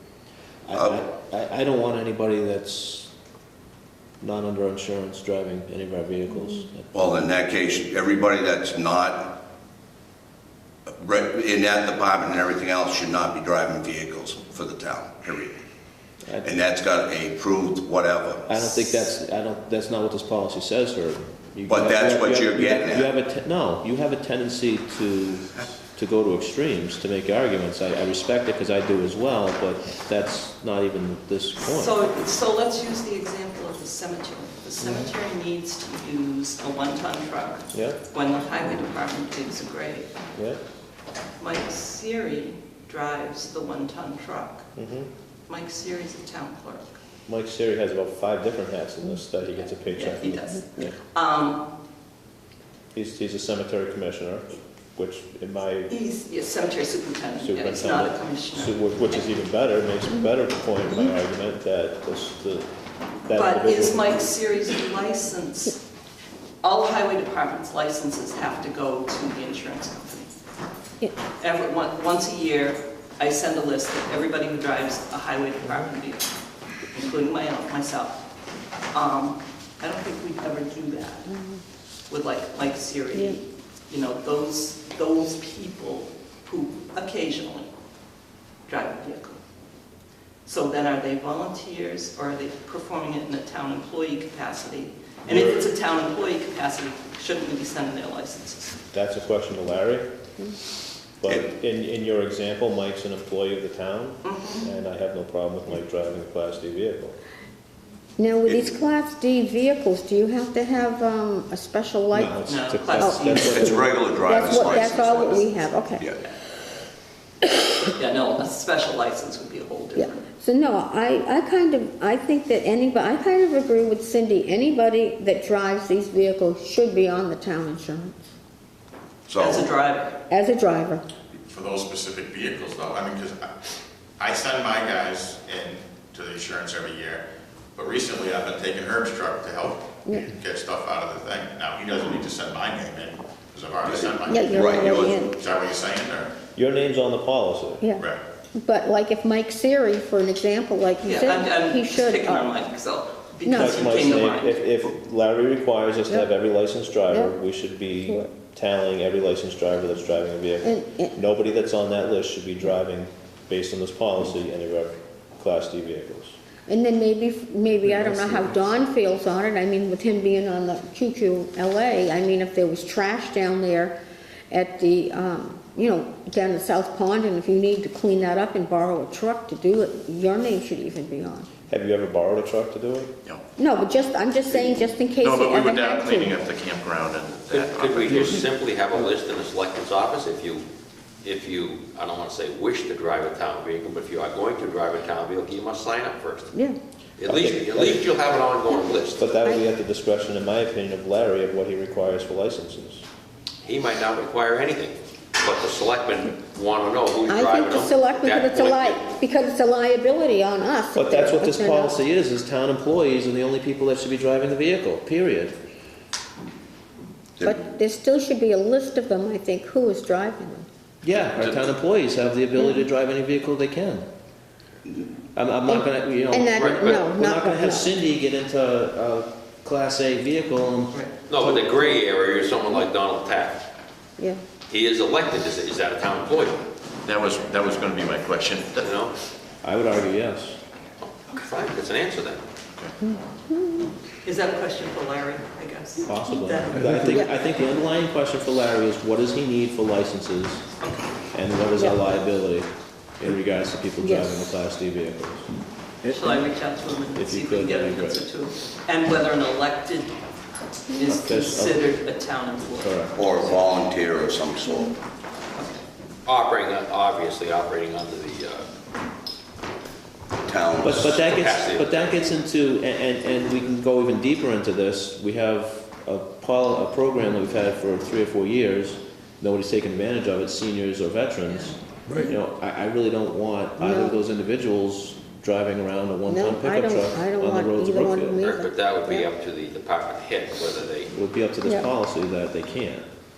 I, Um, I, I don't want anybody that's not under insurance driving any of our vehicles. Well, in that case, everybody that's not re- in that department and everything else should not be driving vehicles for the town, period. I And that's got a approved whatever. I don't think that's, I don't, that's not what this policy says, Herb. You- But you- that's you- what you- you're you- getting at. You have a, te- no, you have a tendency to, to go to extremes, to make arguments. I, I respect it, because I do as well, but that's not even this point. So, so let's use the example of the cemetery. The cemetery needs to use a one-ton truck Yeah, when the highway department digs a grave. yeah, Mike Siri drives the one-ton truck. mhm. Mike Siri's a town clerk. Mike Siri has about five different hats in this that he gets a Yeah, paycheck he from. does. Yeah. Um, He's, he's a cemetery commissioner, which in my, he's a cemetery superintendent, yeah, he's not a commissioner. so whi- which is even better, makes a better point in my argument that this, the, that But is individual. Mike Siri's license, all highway department's licenses have to go to the insurance company. Yeah. Every, on- once a year, I send a list of everybody who drives a highway department vehicle, including my, own- myself. Um, I don't think we ever do that with like Mike Yeah. Siri. You know, those, those people who occasionally drive a vehicle. So then are they volunteers or are they performing it in a town employee capacity? And if it's a town employee capacity, shouldn't we be sending their licenses? That's a question to Larry. But in, in your example, Mike's an employee of the town, Mm-hmm. and I have no problem with Mike driving a Class D vehicle. Now, with these Class D vehicles, do you have to have um, a special No, license? it's- it's No, a- that's- Class D. that's what- It's regular That's driver's what, license. that's all what we have, okay. Yeah. Yeah, no, a special license would be a whole Yeah, different. so no, I, I kind of, I think that anybody, I kind of agree with Cindy, anybody that drives these vehicles should be on the town insurance, As a So, driver, as a driver. for those specific vehicles though, I mean, because I send my guys in to the insurance every year, but recently I've been taking Herb's truck to help Yeah. get stuff out of the thing. Now, he doesn't need to send my name in, because I've already sent Yeah, mine. you're Right, you already would- in, Is that what you're saying, or? Your name's on the policy. yeah. Right. But like if Mike Siri, for an example, like you yeah, said, I'm, he I'm just should. picking uh, on myself No. because That's it Mike's came to name. mind. If, if Larry requires us to have Yeah. every licensed driver, Yeah. we should be Sure. tallying every licensed driver that's driving a And- vehicle. and- Nobody that's on that list should be driving, based on this policy, any of our Class D vehicles. And then maybe, maybe, I don't know how Don feels on it, I mean, with him being on the QQLA, I mean, if there was trash down there at the, um, you know, down at South Pond, and if you need to clean that up and borrow a truck to do it, your name should even be on. Have you ever borrowed a truck to do it? No. No, but just, I'm just saying, just in case you No, ever but we had were down to. cleaning up the campground and that. Could could we just simply have a list in the selectman's office if you, if you, I don't want to say wish to drive a town vehicle, but if you are going to drive a town vehicle, you must sign up first. Yeah, At least, at least you'll have an ongoing list. But that would be at the discretion, in my opinion, of Larry of what he requires for licenses. He might not require anything, but the selectmen want to know who's I driving think them. the selectmen, That because it's a point- li, because it's a liability on us. if But that's they're- what if this they're not- policy is, is town employees are the only people that should be driving the vehicle, period. But there still should be a list of them, I think, who is driving them. Yeah, our town employees have the ability to drive any vehicle they can. I'm, I'm not gonna, you know, And I, right, don't- but no, we're not not, gonna have no. Cindy get into a Class A vehicle and, No, but the gray area is someone like Donald Taft. Yeah. He is elected, is, is that a town employee, That was, that was gonna be my question. you know? I would argue yes. Fine, that's an answer then. Is that a question for Larry, I guess? Possibly. That- I think, Yeah. I think the underlying question for Larry is what does he need for licenses? And what is our Yeah. liability in regards to people Yes. driving the Class D vehicles? Shall I reach out to him and If see you if we can could, get that'd an be answer to him? And whether an elected is Official. considered a town employee? Correct. or a volunteer of some sort. Operating, on- obviously operating under the, uh, Town, But, but that gets, Capacity. but that gets into, and, and, and we can go even deeper into this. We have a pol, a program that we've had for three or four years. Nobody's taken advantage of it, seniors or veterans. Right. You know, I, I really don't want either No. of those individuals driving around a No, one-ton I pickup don't- truck I don't on want the roads of either one of Brookfield. me. Right, But that would be up to the department head, whether they, It would be up to this Yeah. policy that they can't.